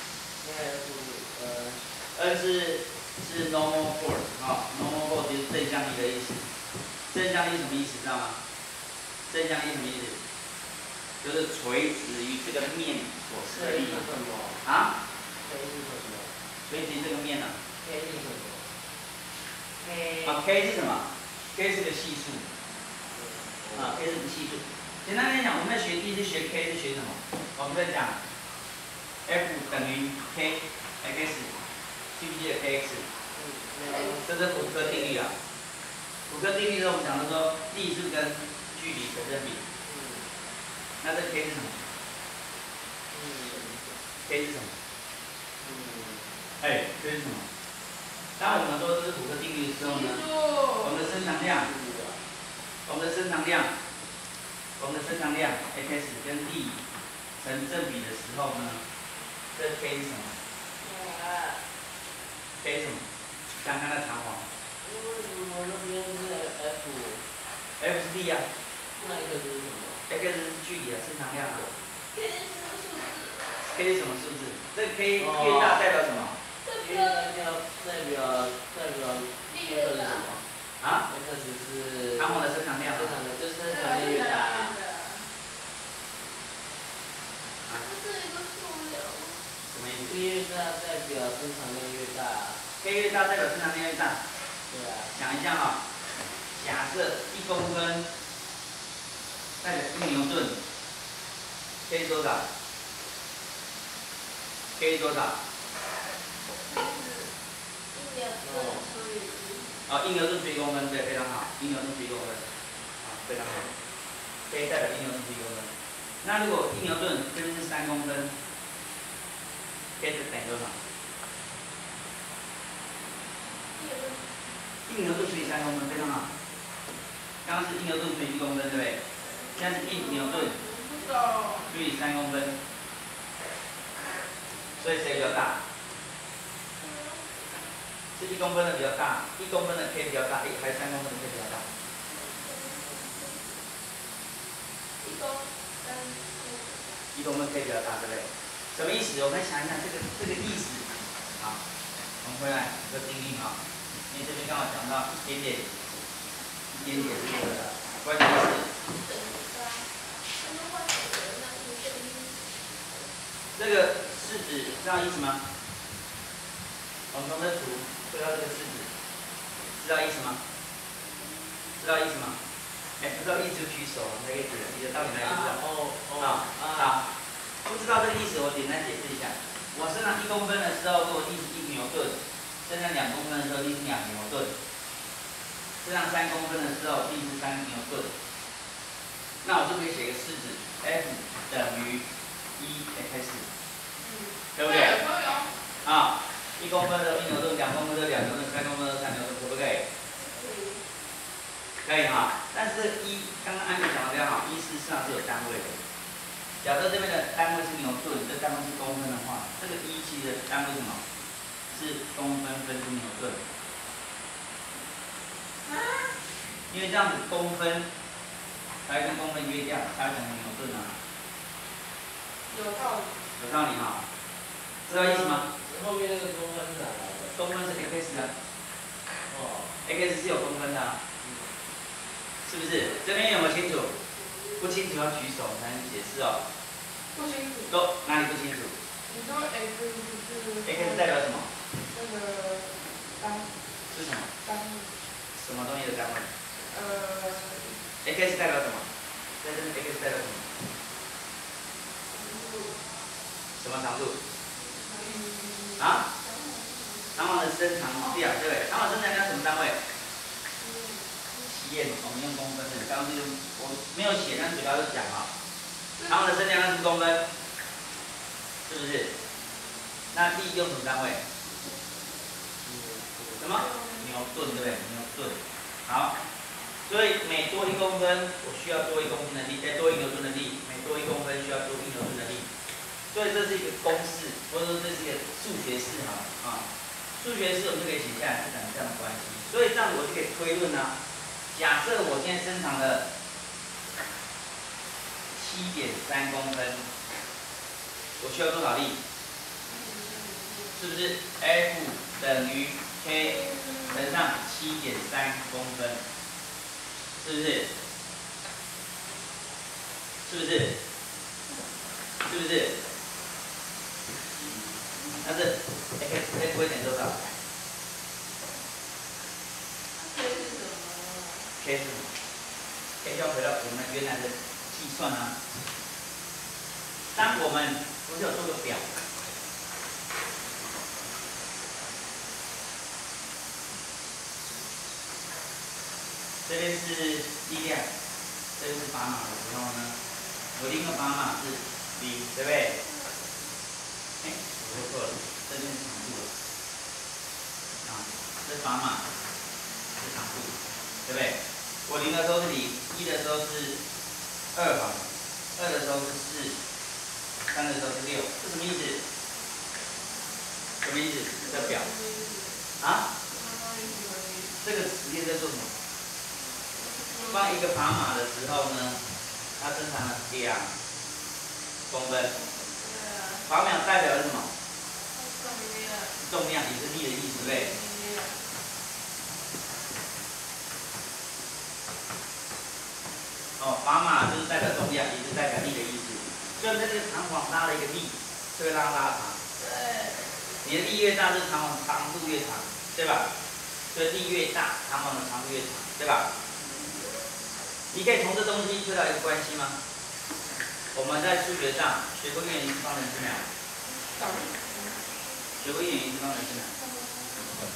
N 是是 normal force 啊，normal force 就是正向力的意思。正向力什么意思知道吗？正向力什么意思？就是垂直于这个面所施的力。啊？垂直这个面呢？K 是什么？K 啊，K 是什么？K 是个系数。啊，K 是不系数。简单来讲，我们在学第一次学 K 是学什么？我们在讲 F 等于 K，X，记不记得 Kx？这是胡克定律啊。胡克定律中我们讲的说，力是跟距离成正比。那这 K 是什么？K 是什么？哎，这是什么？当我们说这是胡克定律的时候呢，我们的生产量，我们的伸长量，我们的伸长量 x 跟 d 成正比的时候呢，这 k 是什么？k 什么？刚刚的长条。我那边是 f。，F 是力啊那一个是什么？，X 是距离啊，正常量啊。k 是什么数字？K 是什么数字？这个 K 哦越大代表什么？因为这个那个代表代表力那个是什么？啊？这个只是它们的生产量啊。就是生产力越大。这是一个数量。什么意思力越大代表生产量越大。？K 越大代表生产量越大。对啊。想一下哈、假设一公分代表一牛顿，K 多少？K 多少？一两个除以一。哦，一牛顿除公分，对，非常好，一牛顿除公分，啊，非常好。可以代表一牛顿除公分。那如果一牛顿这边是三公分，K 是等于多少？一牛顿除以三公分，非常好。刚刚是一牛顿除以一公分，对不对？现在是一牛顿。除以三公分，所以谁比较大？是一公分的比较大，一公分的 K 比较大，一还是三公分的 K 比较大？一公三一公分 K 比较大，对不对？什么意思？我们想一下这个这个意思。好，我们回来这个定义啊，因为这边刚好讲到一点点，一点点这个关键词。这个是指知道意思吗？我们从这图对到这个式子，知道意思吗？知道意思吗？哎，不知道意思就举手，那个举你的到底哪里不知道？哦哦啊好，不知道这个意思，我简单解释一下。我身上一公分的时候，如果力是一牛顿；身上两公分的时候，力是两牛顿；身上三公分的时候，力是三牛顿。那我就可以写个式子，F 等于一 x，对不对？啊，一公分的一牛顿，两公分的两牛顿，三公分的三牛顿，可不可以？可以哈。但是一刚刚安妮讲的非常好，一事实上是有单位的。假设这边的单位是牛顿，这单位是公分的话，这个一其实的单位是什么？是公分分之牛顿。因为这样子公分才会跟公分约掉，才会等于牛顿啊，有道理。有道理哈。知道意思吗？后面那个公分是哪来的？公分是 x 啊哦，，x 是有公分的、啊，是不是？这边有没有清楚？不清楚要举手才能解释哦。不清楚。都哪里不清楚你说 x 是？x 代表什么？那个单是什么？单位，什么东西的单位呃，？x 代表什么？在这边 x 代表什么？什么长度？啊？长网的伸长量，对不对？长网伸长量什么单位？企业嘛，我们用公分的，刚刚就我没有写，但嘴巴就讲啊。长网的伸长量是公分，是不是？那力用什么单位？什么？牛顿，对不对？牛顿。好，所以每多一公分，我需要多一公斤的力，再多一牛顿的力，每多一公分需要多一牛顿。所以这是一个公式，或者说这是一个数学式哈啊。数学式我们就可以写下来，是讲这样的关系。所以这样子我就可以推论啊。假设我现在伸长了七点三公分，我需要多少力？是不是 F 等于 K 乘上七点三公分？是不是？是不是？是不是？那这 x x 会等于多少？k 是什么？k 就要回到我们原来的计算啊。当我们不是有做个表？这边是力量，这边是砝码的时候呢，我另一个砝码是零，对不对？哎，我说错了，这边是长度了。啊，这砝码是长度，对不对？我零的时候是零，一的时候是二好了，二的时候是四，三的时候是六，这什么意思？什么意思？这表啊？这个实验在做什么？放一个砝码的时候呢，它正常的两公分。砝码代表的是什么？重量，也是力的意思，对不对？哦，砝码就是代表重量，也是代表力的意思。所以在这个弹簧拉了一个力，就会让它拉长。你的力越大，这个弹簧长度越长，对吧？所以力越大，弹簧的长度越长，对吧？你可以从这东西推导一个关系吗？我们在数学上学过面积方程式没有？学过电离次方程式没有？